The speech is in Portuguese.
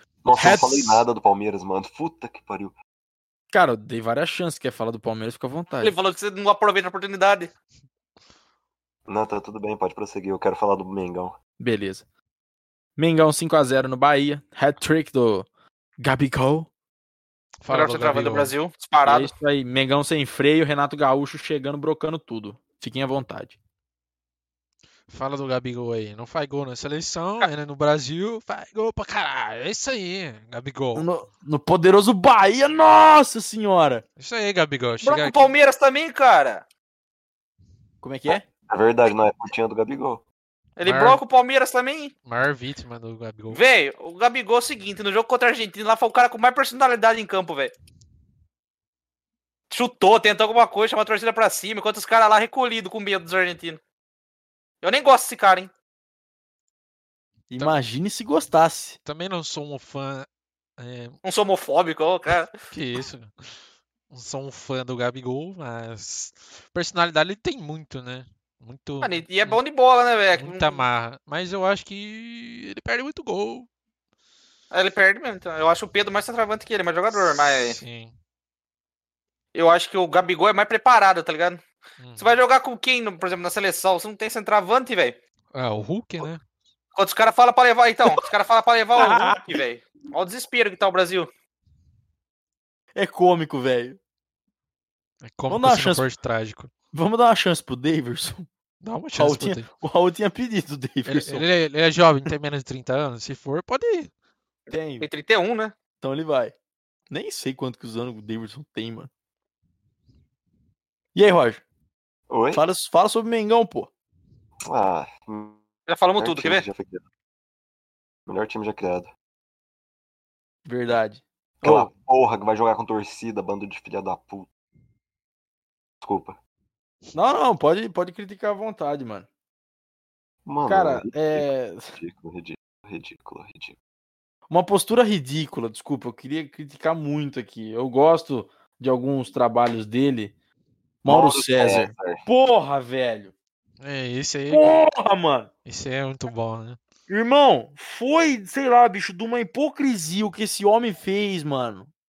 Nossa, eu não Hats. falei nada do Palmeiras, mano. Puta que pariu. Cara, eu dei várias chances. Quer falar do Palmeiras, fica à vontade. Ele falou que você não aproveita a oportunidade. Não, tá tudo bem, pode prosseguir. Eu quero falar do Mengão. Beleza. Mengão 5x0 no Bahia. Hat-trick do Gabigol. Melhor Gabigol. centroavante do Brasil, É disparado. isso aí. Mengão sem freio, Renato Gaúcho chegando, brocando tudo. Fiquem à vontade. Fala do Gabigol aí. Não faz gol na seleção, é, né, no Brasil. Faz gol pra caralho. É isso aí, Gabigol. No, no poderoso Bahia, nossa senhora! É isso aí, Gabigol. Branco Chega aqui. Palmeiras também, cara. Como é que é? É verdade, não é putinha do Gabigol. Ele Mar- bloca o Palmeiras também. Maior vítima do Gabigol. Velho, o Gabigol é o seguinte, no jogo contra a Argentina, lá foi o cara com mais personalidade em campo, velho. Chutou, tentou alguma coisa, chamou a torcida pra cima, enquanto os caras lá recolhido com medo dos argentinos. Eu nem gosto desse cara, hein? Imagine se gostasse. Também não sou um fã. é, Não Um sou homofóbico, ô, cara. que isso? Não sou um fã do Gabigol, mas. Personalidade ele tem muito, né? Muito. Mano, e- e é bom de bola, né, velho? Muita marra. Mas eu acho que ele perde muito gol. Ah, Ele perde mesmo. Então. Eu acho o Pedro mais centroavante que ele, mais jogador, mas Sim. eu acho que o Gabigol é mais preparado, tá ligado? Uhum. Você vai jogar com quem, no- por exemplo, na seleção? Você não tem centroavante, velho. Ah, o Hulk, né? Quando os caras falam pra levar, então, os caras falam pra levar o Hulk, velho. Olha o desespero que tá o Brasil. É cômico, velho. É como Vamos dar uma se não chance. fosse trágico. Vamos dar uma chance pro Daverson. Dá uma chance Raul pro tinha- Davidson. O Raul tinha pedido o Ele, Daverson. ele é- ele é jovem, tem menos de 30 anos. Se for, pode ir. Tem, Tem 31, né? então ele vai. Nem sei quanto que os anos o Daverson tem, mano. E aí, Roger? Oi? Fala, fala sobre o Mengão, pô. Ah, Já falamos melhor tudo, quer time ver? que já foi criado. Melhor time já criado. Verdade. Aquela Ô. porra que vai jogar com torcida, bando de filha da puta. Desculpa. Não, não, pode, pode criticar à vontade, mano. Mano, Cara, é. ridículo, ridículo, ridículo, ridículo. Uma postura ridícula, desculpa, eu queria criticar muito aqui. Eu gosto de alguns trabalhos dele. Mauro César. Porra, velho. É, esse aí, Porra, mano. esse aí é muito bom, né? Irmão, foi, sei lá, bicho, de uma hipocrisia o que esse homem fez, mano.